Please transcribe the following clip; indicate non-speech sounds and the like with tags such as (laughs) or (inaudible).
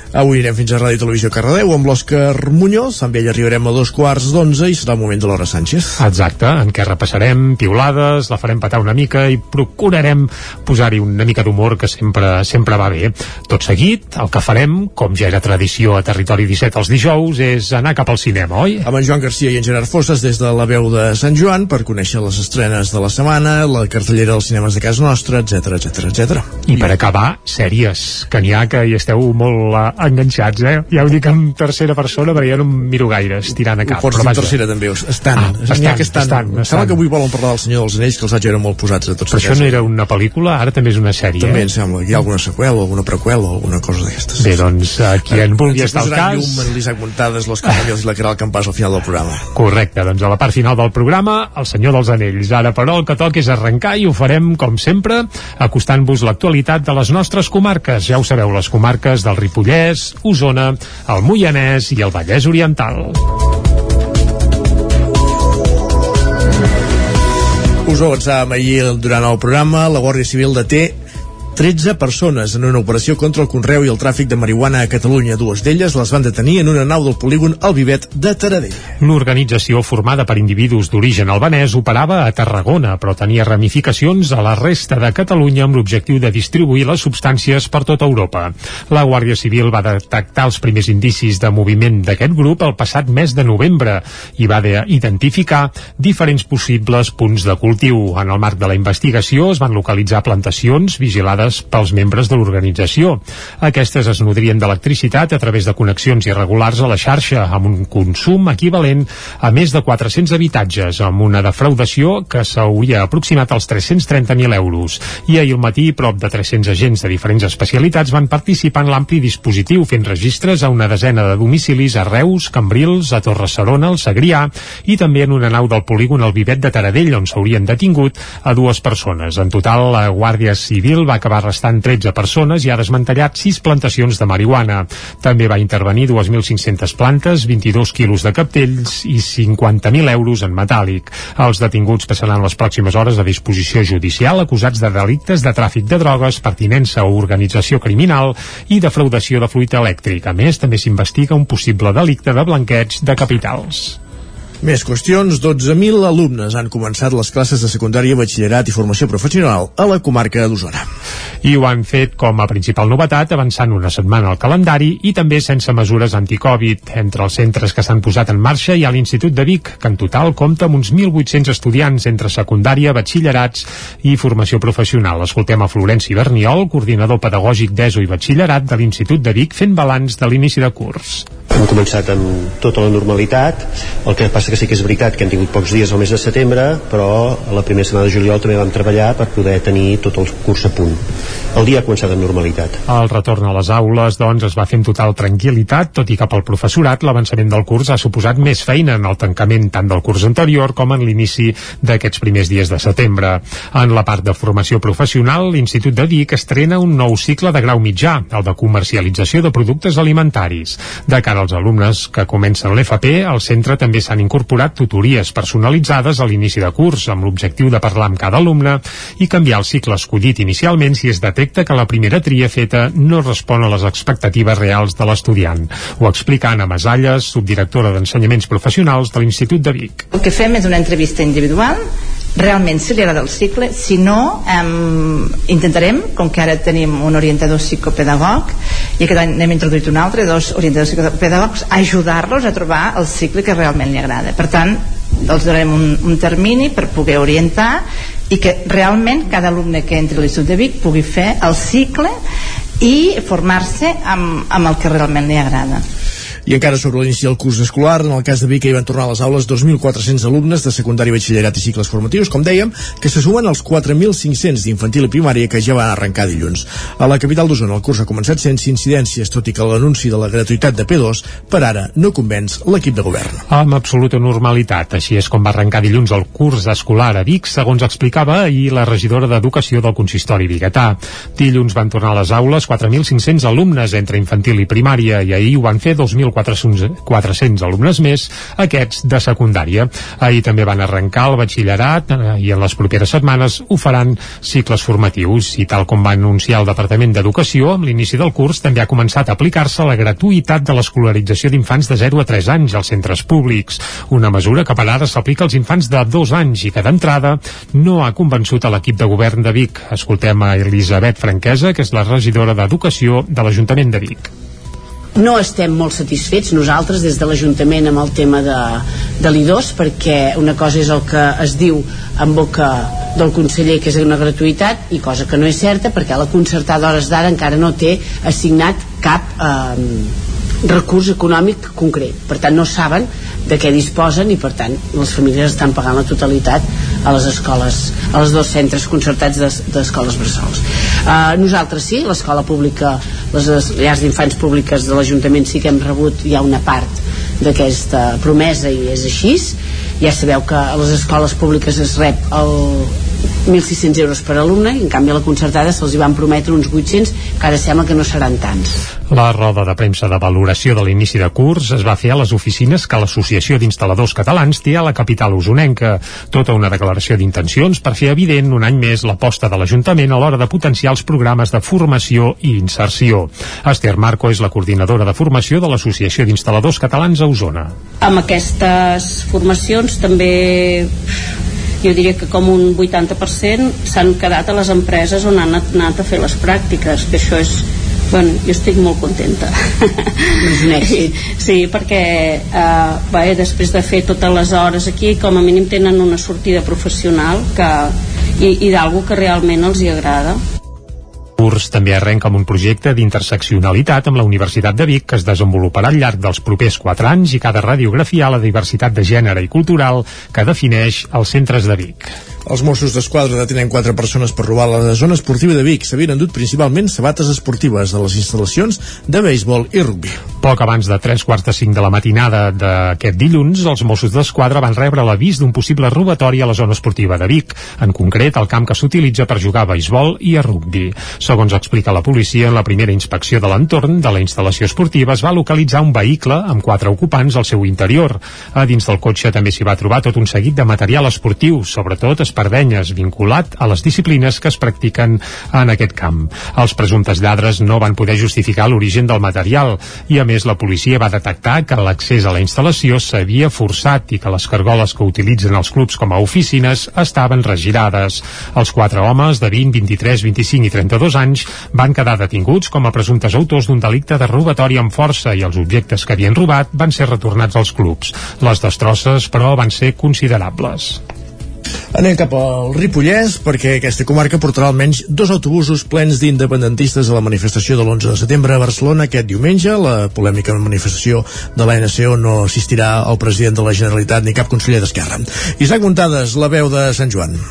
Avui anirem fins a Ràdio Televisió Cardedeu amb l'Òscar Muñoz, amb ell arribarem a dos quarts d'onze i serà el moment de l'hora Sánchez. Exacte, en què repassarem piulades, la farem patar una mica i procurarem posar-hi una mica d'humor que sempre sempre va bé. Tot seguit, el que farem farem, com ja era tradició a Territori 17 els dijous, és anar cap al cinema, oi? Amb en Joan Garcia i en Gerard Fosses des de la veu de Sant Joan per conèixer les estrenes de la setmana, la cartellera dels cinemes de casa nostra, etc etc etc. I per acabar, sèries, que n'hi ha que hi esteu molt uh, enganxats, eh? Ja ho dic en tercera persona, perquè jo no em miro gaire estirant a cap. Ho pots dir en tercera també, estan. Ah, estan, que estan, estan, estan. Sembla que avui volen parlar del Senyor dels Anells, que els haig eren molt posats a tots. Però això no era una pel·lícula, ara també és una sèrie. També eh? em sembla, hi ha alguna seqüela, alguna preqüela, alguna cosa d'aquestes. Bé, doncs, eh, qui en vulgui estar al cas... Llum en l'Isaac Muntades, los Camellos i la Caral Campàs al final del programa. Correcte, doncs a la part final del programa, el Senyor dels Anells. Ara, però, el que toca és arrencar i ho farem, com sempre, acostant-vos l'actualitat de les nostres comarques. Ja ho sabeu, les comarques del Ripollès, Osona, el Moianès i el Vallès Oriental. Us ho avançàvem ahir durant el programa, la Guàrdia Civil deté 13 persones en una operació contra el conreu i el tràfic de marihuana a Catalunya. Dues d'elles les van detenir en una nau del polígon El Vivet de Taradell. L'organització formada per individus d'origen albanès operava a Tarragona, però tenia ramificacions a la resta de Catalunya amb l'objectiu de distribuir les substàncies per tota Europa. La Guàrdia Civil va detectar els primers indicis de moviment d'aquest grup el passat mes de novembre i va identificar diferents possibles punts de cultiu. En el marc de la investigació es van localitzar plantacions vigilades realitzades pels membres de l'organització. Aquestes es nodrien d'electricitat a través de connexions irregulars a la xarxa, amb un consum equivalent a més de 400 habitatges, amb una defraudació que s'hauria aproximat als 330.000 euros. I ahir al matí, prop de 300 agents de diferents especialitats van participar en l'ampli dispositiu fent registres a una desena de domicilis a Reus, Cambrils, a Torre-serona, al Segrià i també en una nau del polígon al Vivet de Taradell, on s'haurien detingut a dues persones. En total, la Guàrdia Civil va acabar arrestant 13 persones i ha desmantellat 6 plantacions de marihuana. També va intervenir 2.500 plantes, 22 quilos de captells i 50.000 euros en metàl·lic. Els detinguts passaran les pròximes hores a disposició judicial acusats de delictes de tràfic de drogues, pertinença o organització criminal i defraudació de fluid elèctric. A més, també s'investiga un possible delicte de blanqueig de capitals. Més qüestions, 12.000 alumnes han començat les classes de secundària, batxillerat i formació professional a la comarca d'Osona. I ho han fet com a principal novetat, avançant una setmana al calendari i també sense mesures anticovid. Entre els centres que s'han posat en marxa hi ha l'Institut de Vic, que en total compta amb uns 1.800 estudiants entre secundària, batxillerats i formació professional. Escoltem a Florenci Berniol, coordinador pedagògic d'ESO i batxillerat de l'Institut de Vic, fent balanç de l'inici de curs. Hem començat amb tota la normalitat, el que passa que sí que és veritat que hem tingut pocs dies al mes de setembre, però a la primera setmana de juliol també vam treballar per poder tenir tot el curs a punt. El dia ha començat amb normalitat. El retorn a les aules, doncs, es va fer amb total tranquil·litat, tot i que pel professorat l'avançament del curs ha suposat més feina en el tancament tant del curs anterior com en l'inici d'aquests primers dies de setembre. En la part de formació professional, l'Institut de Vic estrena un nou cicle de grau mitjà, el de comercialització de productes alimentaris. De cara als alumnes que comencen l'FP, al centre també s'han incorporat tutories personalitzades a l'inici de curs, amb l'objectiu de parlar amb cada alumne i canviar el cicle escollit inicialment si es detecta que la primera tria feta no respon a les expectatives reals de l'estudiant. Ho explica Anna Masalles, subdirectora d'Ensenyaments Professionals de l'Institut de Vic. El que fem és una entrevista individual realment si li agrada el cicle. Si no eh, intentarem com que ara tenim un orientador psicopedagog i aquest any n'hem introduït un altre dos orientadors psicopedagogs ajudar-los a trobar el cicle que realment li agrada. Per tant els donarem un, un termini per poder orientar i que realment cada alumne que entri a l'Institut de Vic pugui fer el cicle i formar-se amb, amb el que realment li agrada i encara sobre l'inici del curs escolar, en el cas de Vic hi van tornar a les aules 2.400 alumnes de secundari, batxillerat i cicles formatius, com dèiem, que se sumen als 4.500 d'infantil i primària que ja van arrencar dilluns. A la capital d'Osona el curs ha començat sense incidències, tot i que l'anunci de la gratuïtat de P2 per ara no convenç l'equip de govern. Amb absoluta normalitat, així és com va arrencar dilluns el curs escolar a Vic, segons explicava ahir la regidora d'Educació del consistori biguetà. Dilluns van tornar a les aules 4.500 alumnes entre infantil i primària i ahir ho van fer 2.400 400 alumnes més, aquests de secundària. Ahir també van arrencar el batxillerat eh, i en les properes setmanes ho faran cicles formatius i tal com va anunciar el Departament d'Educació, amb l'inici del curs també ha començat a aplicar-se la gratuïtat de l'escolarització d'infants de 0 a 3 anys als centres públics, una mesura que per ara s'aplica als infants de 2 anys i que d'entrada no ha convençut a l'equip de govern de Vic. Escoltem a Elisabet Franquesa, que és la regidora d'Educació de l'Ajuntament de Vic no estem molt satisfets nosaltres des de l'Ajuntament amb el tema de, de l'I2 perquè una cosa és el que es diu en boca del conseller que és una gratuïtat i cosa que no és certa perquè la concertada d'hores d'ara encara no té assignat cap eh, recurs econòmic concret. Per tant no saben de què disposen i per tant les famílies estan pagant la totalitat a les escoles a les dos centres concertats d'escoles de, bressols. Uh, nosaltres sí, l'escola pública les llars d'infants públiques de l'Ajuntament sí que hem rebut ja una part d'aquesta promesa i és així. Ja sabeu que a les escoles públiques es rep el 1.600 euros per alumne i en canvi a la concertada se'ls van prometre uns 800 que ara sembla que no seran tants. La roda de premsa de valoració de l'inici de curs es va fer a les oficines que l'Associació d'Instal·ladors Catalans té a la capital usonenca. Tota una declaració d'intencions per fer evident un any més l'aposta de l'Ajuntament a l'hora de potenciar els programes de formació i inserció. Esther Marco és la coordinadora de formació de l'Associació d'Instal·ladors Catalans a Osona. Amb aquestes formacions també jo diria que com un 80% s'han quedat a les empreses on han anat a fer les pràctiques, que això és bueno, jo estic molt contenta. Sí, (laughs) sí, perquè eh, bé, després de fer totes les hores aquí com a mínim tenen una sortida professional que, i, i d'algú que realment els hi agrada curs també arrenca amb un projecte d'interseccionalitat amb la Universitat de Vic que es desenvoluparà al llarg dels propers 4 anys i cada radiografiar la diversitat de gènere i cultural que defineix els centres de Vic. Els Mossos d'Esquadra detenen quatre persones per robar la zona esportiva de Vic. S'havien endut principalment sabates esportives de les instal·lacions de béisbol i rugbi. Poc abans de 3 quarts de 5 de la matinada d'aquest dilluns, els Mossos d'Esquadra van rebre l'avís d'un possible robatori a la zona esportiva de Vic, en concret el camp que s'utilitza per jugar a béisbol i a rugbi. Segons explica la policia, en la primera inspecció de l'entorn de la instal·lació esportiva es va localitzar un vehicle amb quatre ocupants al seu interior. A dins del cotxe també s'hi va trobar tot un seguit de material esportiu, sobretot espardenyes, vinculat a les disciplines que es practiquen en aquest camp. Els presumptes lladres no van poder justificar l'origen del material i, a més, la policia va detectar que l'accés a la instal·lació s'havia forçat i que les cargoles que utilitzen els clubs com a oficines estaven regirades. Els quatre homes de 20, 23, 25 i 32 anys van quedar detinguts com a presumptes autors d'un delicte de robatori amb força i els objectes que havien robat van ser retornats als clubs. Les destrosses, però, van ser considerables. Anem cap al Ripollès perquè aquesta comarca portarà almenys dos autobusos plens d'independentistes a la manifestació de l'11 de setembre a Barcelona aquest diumenge. La polèmica manifestació de on no assistirà el president de la Generalitat ni cap conseller d'Esquerra. Isaac Muntades, la veu de Sant Joan.